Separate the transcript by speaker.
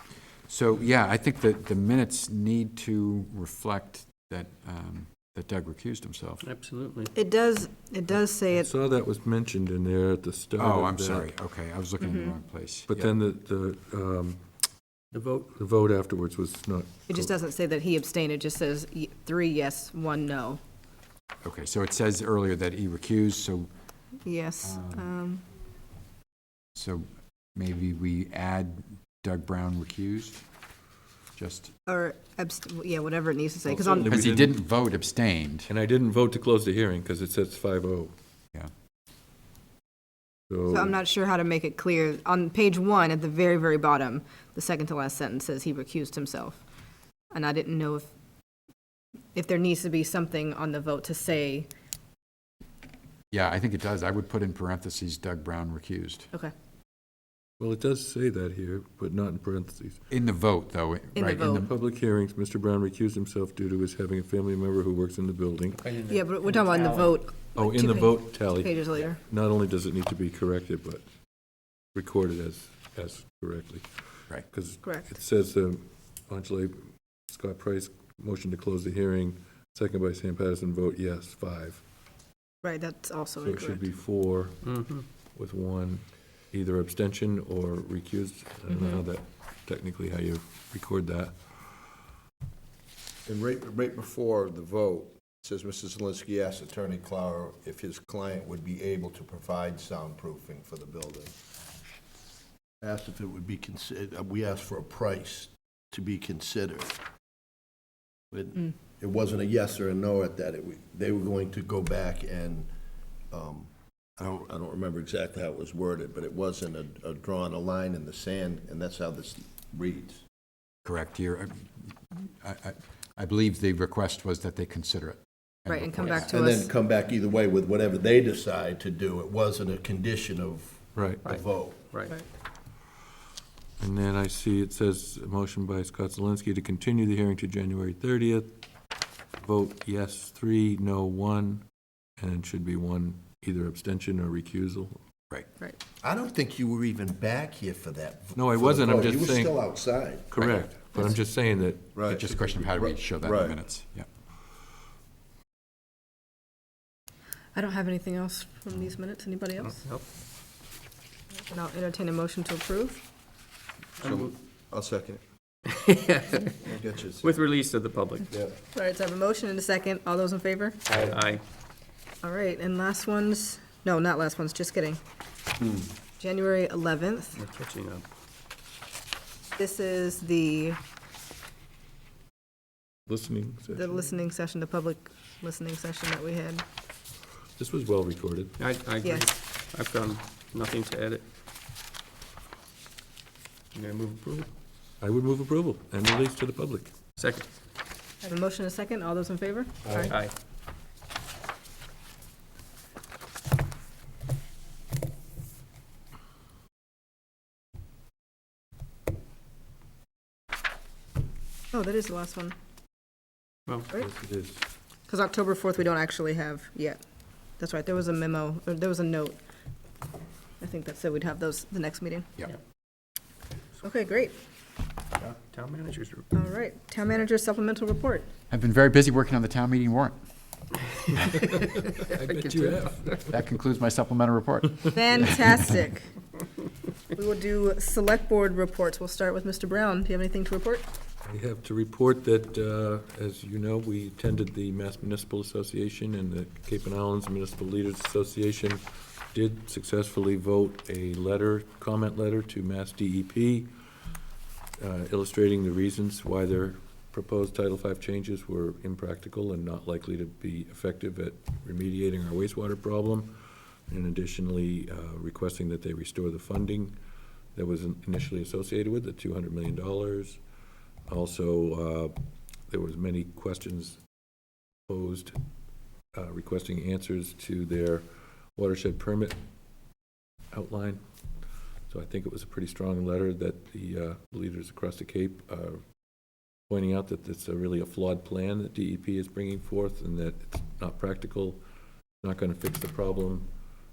Speaker 1: So, yeah, I think that the minutes need to reflect that, um, that Doug recused himself.
Speaker 2: Absolutely.
Speaker 3: It does, it does say
Speaker 4: I
Speaker 3: it,
Speaker 4: saw that was mentioned in there at the start
Speaker 1: Oh,
Speaker 4: of
Speaker 1: I'm
Speaker 4: that.
Speaker 1: sorry, okay, I was looking
Speaker 3: Mm-hmm.
Speaker 1: in the wrong place.
Speaker 4: But
Speaker 1: Yeah.
Speaker 4: then the, the, um,
Speaker 2: The vote,
Speaker 4: the vote afterwards was not.
Speaker 3: it just doesn't say that he abstained, it just says y- three yes, one no.
Speaker 1: Okay, so it says earlier that he recused, so,
Speaker 3: Yes,
Speaker 4: Ah.
Speaker 1: Um,
Speaker 3: um,
Speaker 1: so maybe we add Doug Brown recused? Just,
Speaker 3: or abst, yeah, whatever it needs to say, because
Speaker 4: Well,
Speaker 3: on,
Speaker 4: certainly-
Speaker 1: because he
Speaker 4: didn't-
Speaker 1: didn't vote, abstained.
Speaker 4: And I didn't vote to close the hearing because it says five oh.
Speaker 1: Yeah.
Speaker 4: So.
Speaker 3: so I'm not sure how to make it clear. On page one, at the very, very bottom, the second to last sentence says he recused himself. And I didn't know if, if there needs to be something on the vote to say,
Speaker 1: Yeah, I think it does. I would put in parentheses Doug Brown recused.
Speaker 3: okay,
Speaker 4: Well, it does say that here, but not in parentheses.
Speaker 1: In the vote, though, right?
Speaker 3: the vote.
Speaker 4: Public hearings, Mr. Brown recused himself due to his having a family member who works in the building.
Speaker 3: yeah, but we're talking about in the vote.
Speaker 4: Oh,
Speaker 3: like,
Speaker 4: in
Speaker 3: two
Speaker 4: the
Speaker 3: pa-
Speaker 4: vote tally,
Speaker 3: Pages later.
Speaker 4: not only does it need to be corrected, but recorded as, as correctly.
Speaker 1: Right.
Speaker 4: Because
Speaker 3: Correct.
Speaker 4: it says, um, Angela Scott Price, motion to close the hearing, second by Sam Patterson, vote yes, five.
Speaker 3: Right, that's also
Speaker 4: So it should
Speaker 3: incorrect.
Speaker 4: be four
Speaker 2: mhm.
Speaker 4: with one, either abstention or recused. I don't know how that, technically how you record that.
Speaker 5: And right, right before the vote, it says, Mr. Zelinski asked Attorney Clower if his client would be able to provide soundproofing for the building. Asked if it would be considered, we asked for a price to be considered. It
Speaker 3: Mm.
Speaker 5: it wasn't a yes or a no at that, It wa- they were going to go back and, um, I don't, I don't remember exactly how it was worded, but it wasn't a, a drawing a line in the sand, and that's how this reads.
Speaker 1: Correct, here. I, I, I believe the request was that they consider it.
Speaker 3: Right, and come
Speaker 1: report.
Speaker 3: back to
Speaker 5: And
Speaker 3: us.
Speaker 5: then come back either way with whatever they decide to do. It wasn't a condition of
Speaker 4: Right.
Speaker 5: the
Speaker 2: Right.
Speaker 5: vote.
Speaker 2: Right.
Speaker 4: And then I see it says, a motion by Scott Zelinski to continue the hearing to January 30th. Vote yes, three, no, one, and it should be one, either abstention or recusal.
Speaker 5: I don't think you were even back here for that. v-
Speaker 4: No, I
Speaker 5: for the
Speaker 4: wasn't. I'm
Speaker 5: vote.
Speaker 4: just saying-
Speaker 5: You were still outside.
Speaker 4: Correct, but I'm just saying that,
Speaker 1: It's just a question of how do we show that in the minutes, yeah.
Speaker 3: I don't have anything else from these minutes. Anybody else?
Speaker 2: Nope.
Speaker 3: And I'll entertain a motion to approve.
Speaker 5: I'll second it. I get you.
Speaker 2: With release of the public.
Speaker 5: Yeah.
Speaker 3: All right, so I have a motion and a second. All those in favor?
Speaker 2: Aye.
Speaker 3: All right, and last ones, no, not last ones, just kidding. January 11th,
Speaker 2: We're catching up.
Speaker 3: this is the,
Speaker 4: listening
Speaker 3: the
Speaker 4: session,
Speaker 3: listening session, the public listening session that we had.
Speaker 4: this was well recorded.
Speaker 2: I, I agree.
Speaker 3: Yes.
Speaker 2: I've got nothing to edit. I'm gonna move approval.
Speaker 4: I would move approval and release to the public.
Speaker 2: Second.
Speaker 3: I have a motion and a second. All those in favor? Aye.
Speaker 2: Aye.
Speaker 3: Oh, that is the last one,
Speaker 2: Well,
Speaker 3: right?
Speaker 4: Yes, it is.
Speaker 3: Because October 4th, we don't actually have yet. That's right, there was a memo, or there was a note. I think that said we'd have those the next meeting.
Speaker 1: Yeah.
Speaker 3: Okay, great.
Speaker 2: town- town managers. report.
Speaker 3: All right, town manager supplemental report.
Speaker 1: I've been very busy working on the town meeting warrant.
Speaker 4: I bet you have.
Speaker 1: That concludes my supplemental report.
Speaker 3: Fantastic. We will do select board reports. We'll start with Mr. Brown. Do you have anything to report?
Speaker 4: I have to report that, uh, as you know, we attended the Mass Municipal Association and the Cape and Islands Municipal Leaders Association did successfully vote a letter, comment letter to Mass DEP uh, illustrating the reasons why their proposed Title V changes were impractical and not likely to be effective at remediating our wastewater problem, and additionally uh, requesting that they restore the funding that was initially associated with the $200 million. Also, uh, there was many questions posed uh, requesting answers to their watershed permit outline. So I think it was a pretty strong letter that the uh, leaders across the Cape are pointing out that it's a really a flawed plan that E DEP is bringing forth and that it's not practical, not going to fix the problem,